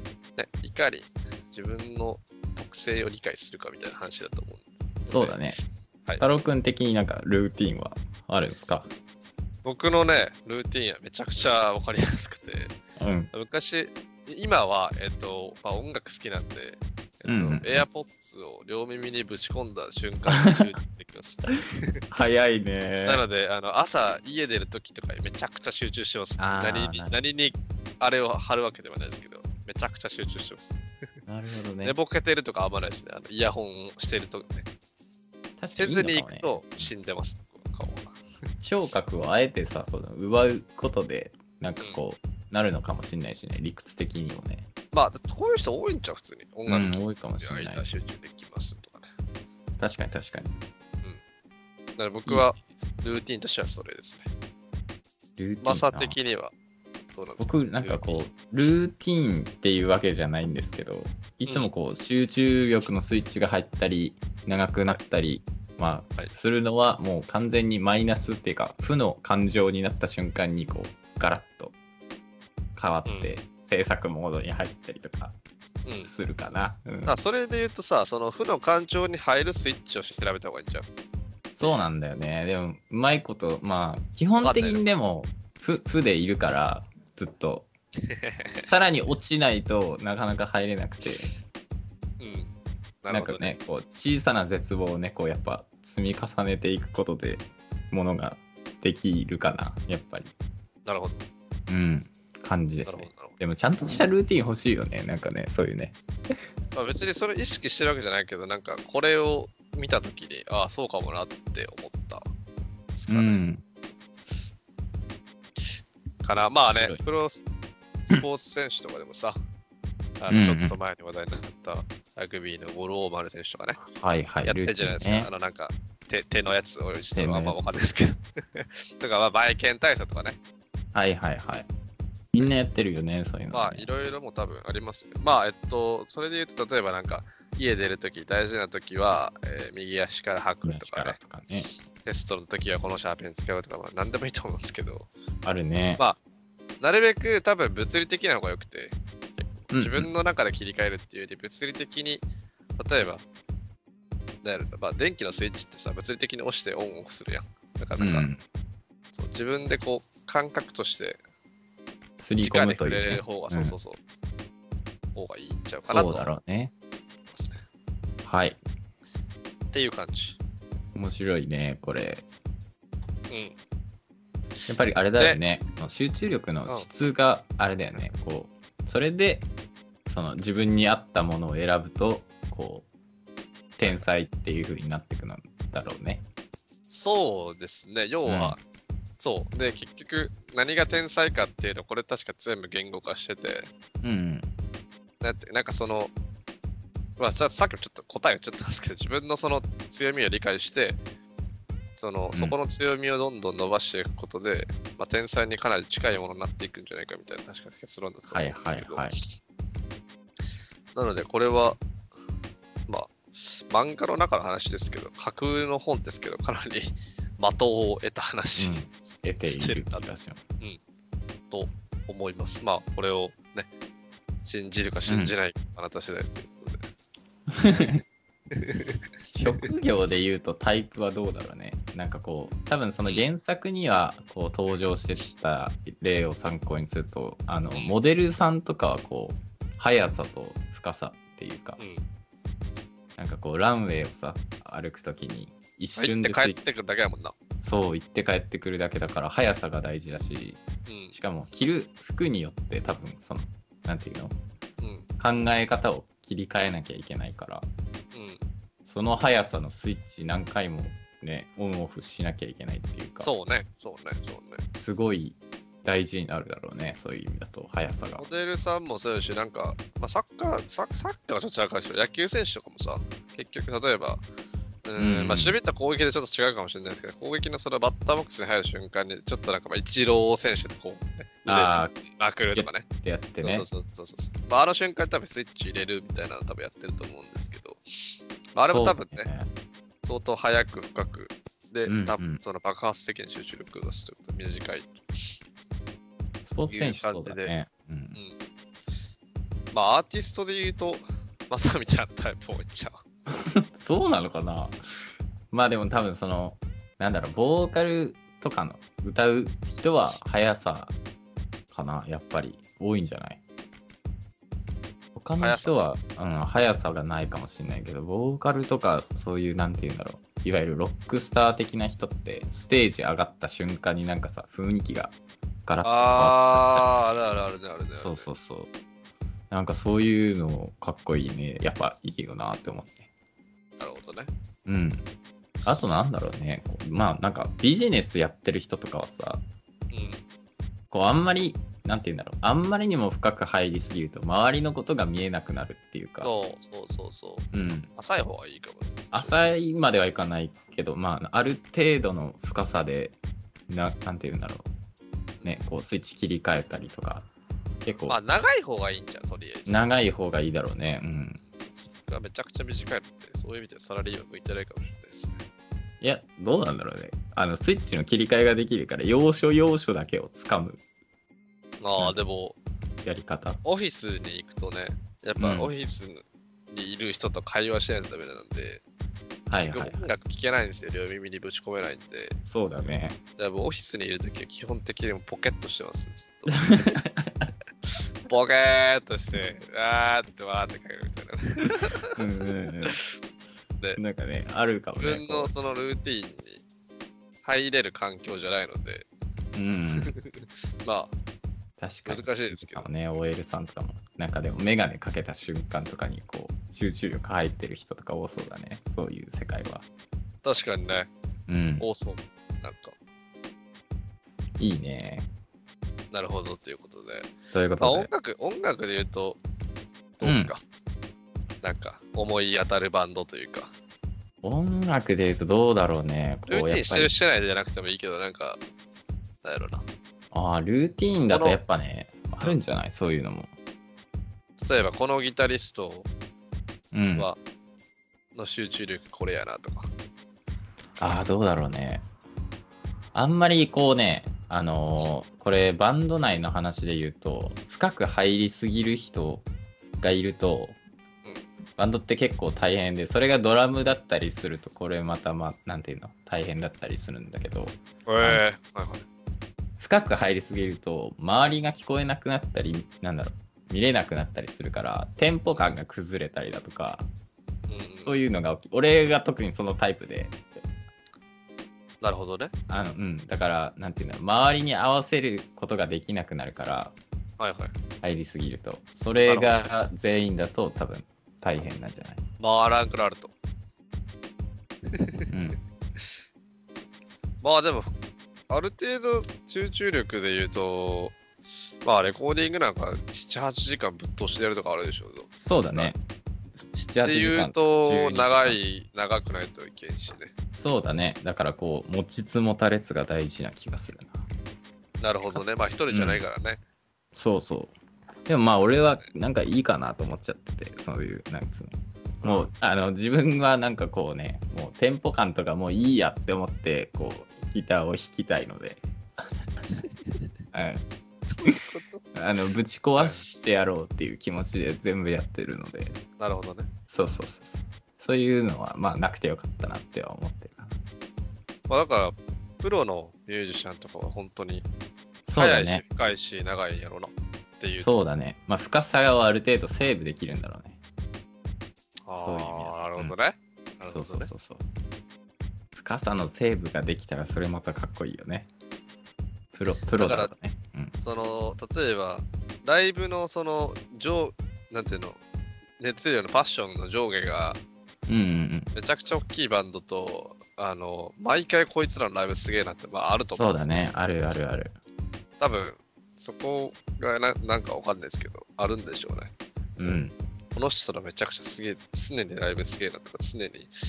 ね、いかに自分の特性を理解するかみたいな話だと思うのでそうだね。はい太郎くん的になんかルーティンはあるんですか僕のねルーティンはめちゃくちゃ分かりやすくてうん。昔今は、えっとまあ、音楽好きなんで、えっうんとうんうんエアポッツを両耳にぶち込んだ瞬間に集中で きます。早いねな。のであの朝家出る時とかめちゃくちゃ集中してます。あー何になる何にあれを貼るわけではないですけど、めちゃくちゃ集中してます。なるほどね寝。ぼけてるとかあんまないですね。あのイヤホンをしてるとね。確かせにいいずのかもねに行くと死んでます、顔が。聴覚をあえてさ、その奪うことで、なんかこう、なるのかもしんないしね。理屈的にもね。まあ、こういう人多いんちゃう、普通に。音う楽ん、聴多いかもいしてれない間。集中できますとかね。確かに確かに。だから僕はルーティンとしてはそれですね。ルーティンなマサ的にはどうなんですか僕なんかこうルーティーンっていうわけじゃないんですけどいつもこう集中力のスイッチが入ったり長くなったりまあはいするのはもう完全にマイナスっていうか負の感情になった瞬間にこうガラッと変わって制作モードに入ったりとかうんするかな、うんまあ、それで言うとさ、その負の感情に入るスイッチを調べた方がいいんちゃうそうなんだよねでもうまいことまあ基本的にでも負負でいるからずっ とさらに落ちないとなかなか入れなくて。うん。ななるんほかどね。ねこう小さな絶望をねこうやっぱ積み重ねていくことでものができるかなやっぱりなるほど。うん感じでなるすほねど。なるほどでもちゃんとしたルーティン欲しいよねなんかねそういうねまあ、別にそれ意識してるわけじゃないけど、なんかこれを見たときに、ああ、そうかもなって思った。ですうかね。んかな。まあ面ね白い、プロススポーツ選手とかでもさ、あのうんちうょんっと前に話題になったラグビーの五郎丸選手とかね、はいはいやってるじゃないですか。ルーティあンねのなんか手手のやつをちょ手っとのあやんつまわかんないですけど。 とか、まあ、バイケン対策とかね。はいはいはいみんなやってるよねそういうのね、まあいろいろも多分ありますね。まあえっと、それで言うと例えばなんか家出るとき、大事なときは、えー右足から吐くと昔かからね、とかねテストのときはこのシャーペン使うとか、まあ何でもいいと思うんですけど、あるね、まあなるべく多分物理的な方が良くて、うん自分の中で切り替えるっていうより物理的に、例えば、なんやろまあ、電気のスイッチってさ、物理的に押してオンオフするやん。だかうらなんか、んそう自分でこう感覚としてすり込直にむと触いうれね、る方が、んそうそうそう、方がいいんちゃうかなとそう思いだろうねますね。はいっていう感じ。面白いねこれうん。やっぱりあれだよね集中力の質があれだよね、こうそれでその自分に合ったものを選ぶとこう天才っていう風になっていくのだろうね。そうですね、要は、そう。で、結局、何が天才かっていうの、これ確か全部言語化してて、うんなんてなんかその、まあ、ささっきもちょっと答えをちょっとですけど、自分のその強みを理解して、そのんそこの強みをどんどん伸ばしていくことで、まあ、天才にかなり近いものになっていくんじゃないかみたいな、確かに結論だとは思いうんですはけいど、はい。なので、これは、まあ、漫画の中の話ですけど、架空の本ですけど、かなり 的を得た話。うん得ている気がします。と思います。まあ、これをね、信じるか信じないか、あなた次第ということで。職業で言うとタイプはどうだろうね。 なんかこう多分その原作にはこう登場してた例を参考にするとあのモデルさんとかはこう速さと深さっていうかうんなんかこうランウェイをさ歩くときに一入瞬ってでス帰イってくるだけやもんな。そう行って帰ってくるだけだから速さが大事だしうんしかも着る服によって多分そのなんていうのうん考え方を切り替えなきゃいけないからうん、その速さのスイッチ何回もねオンオフしなきゃいけないっていうかそうね、そうね、そうね。すごい大事になるだろうねそういう意味だと速さがモデルさんもそうやし、なんか、まあ、サッカー、ササッカーはちょっと違うかもしれない。野球選手とかもさ、結局、例えば、うーんうんまあ、守備と攻撃でちょっと違うかもしれないですけど、攻撃のそのバッターボックスに入る瞬間に、ちょっとなんか、まあ、イチロー選手でこう、ね、腕あーまくるとかね。ってやってねそうそうそうそうそう、まあ。あの瞬間に多分スイッチ入れるみたいなの多分やってると思うんですけど、まあ、あれも多分ね、そうだ相当早く深く、で、うんうん多分その爆発的に集中力がしてると短い。スポーツ選手そうだねうんまあ、アーティストで言うと、まさみちゃんタイプ多いっちゃう。そうなのかなまあでも多分そのなんだろうボーカルとかの歌う人は速さかなやっぱり多いんじゃない他の人は速さ,、うん、速さがないかもしれないけどボーカルとかそういうなんて言うんだろういわゆるロックスター的な人ってステージ上がった瞬間になんかさ雰囲気がガラッと変わああ、あるあるあるね、あるね。。るそうそううそうなんかそういうのかっこいいねやっぱいいよなって思ってなるほどね。うん。あとなんだろうね。こうまあなんかビジネスやってる人とかはさ、うん。こうあんまり、なんて言うんだろう。あんまりにも深く入りすぎると周りのことが見えなくなるっていうか。そうそうそうそう。うん。浅い方がいいかもね。浅いまではいかないけど、まあある程度の深さで、ななんて言うんだろう。ね、こうスイッチ切り替えたりとか、結まあ、構長い方がいいんじゃん、とりあえず。長い方がいいだろうね。うん。めちゃくちゃ短いので、そういう意味でサラリーマン向いてないかもしれないですね。いや、どうなんだろうね。あの、スイッチの切り替えができるから、要所要所だけをつかむあうあ、んでも、やり方。オフィスに行くとね、やっうぱんオフィスにいる人と会話しないとダメなんで、はい僕はいはい。音楽聞けないんですよ、両耳にぶち込めないんで、そうだね。だいぶオフィスにいるときは基本的にもうポケットしてます、ずっと。 ポケーっとして、あーってわーって書くみたいな。うんうんうん でなんかね、あるかも自ね分。のそのルーティーンに入れる環境じゃないので、こううん、ま確かあ難に。しいですけあどの、ね、OL さんとかも、なんかでも、メガネかけた瞬間とかに、こう、集中力入ってる人とか多そうだね。そういう世界は。確かにね、うん。多そう。なんか、いいね。なるほどということで。というこまあ、と音で、楽、音楽で言うと、どうですか、なんか、思い当たるバンドというか、音楽で言うとどうだろうね。ルこーう、やテっィンしぱてりる、。してないじゃなくてもいいけど、なんか、なんやろな。ああ、ルーティーンだとこのやっぱね、あるんじゃないそういうのも。例えば、このギタリストうん。あは、の集中力これやなとか。あー、どうだろうね。あんまりこうね、あのーこれバンド内の話で言うと深く入りすぎる人がいるとうんバンドって結構大変でそれがドラムだったりするとこれまたまなんていうの大変だったりするんだけどええはいはい。深く入りすぎると周りが聞こえなくなったりなんだろう見れなくなったりするからテンポ感が崩れたりだとかうんうん、そういうのが起き俺が特にそのタイプでなるほどね。あのうん、だからなんていうんだろう周りに合わせることができなくなるからはいはい。入りすぎるとそれが全員だと多分大変なんじゃない、回らんくなると。うん、まあでも、ある程度集中力で言うと、まあレコーディングなんか7、8時間ぶっ通してやるとかあるでしょうぞ。そうだね7-8ってい時う間と、 12長い、長くないといけんしね。そうだねだからこう持ちつ持たれつが大事な気がするななる ほどね。まあ一人じゃないからね。そうそう。でもまあ俺はなんかいいかなと思っちゃってて、そういう、なんつうの。もう、あの、自分はなんかこうね、もうテンポ感とかもういいやって思って、こう、ギターを弾きたいの で。はい。あの、ぶち壊してやろうっていう気持ちで全部やってるので、 なるほどね。そうそうそうそう。そういうのは、まあ、なくてよかったなっては思ってるな。まあだから、プロのミュージシャンとかは本当にそう早だいしね。深いし長いんやろなっていう。そうだね。まあ、深さをある程度セーブできるんだろうね。そういう意味ですああ、なるほどね。なそるほうそどうね。そうそう。深さのセーブができたらそれまたかっこいいよね。プロ、プロだからね。うん、その、例えば、ライブのその、上、なんていうの、熱量のパッションの上下がうんうんうん。めちゃくちゃ大きいバンドと、あの、毎回こいつらのライブすげえなって、まああると思そううんでだすけど。ね。あるあるある。多分、そこがななんかわかんないですけど、あるんでしょうね。うん。この人らめちゃくちゃすげえ、常にライブすげえなとか、常に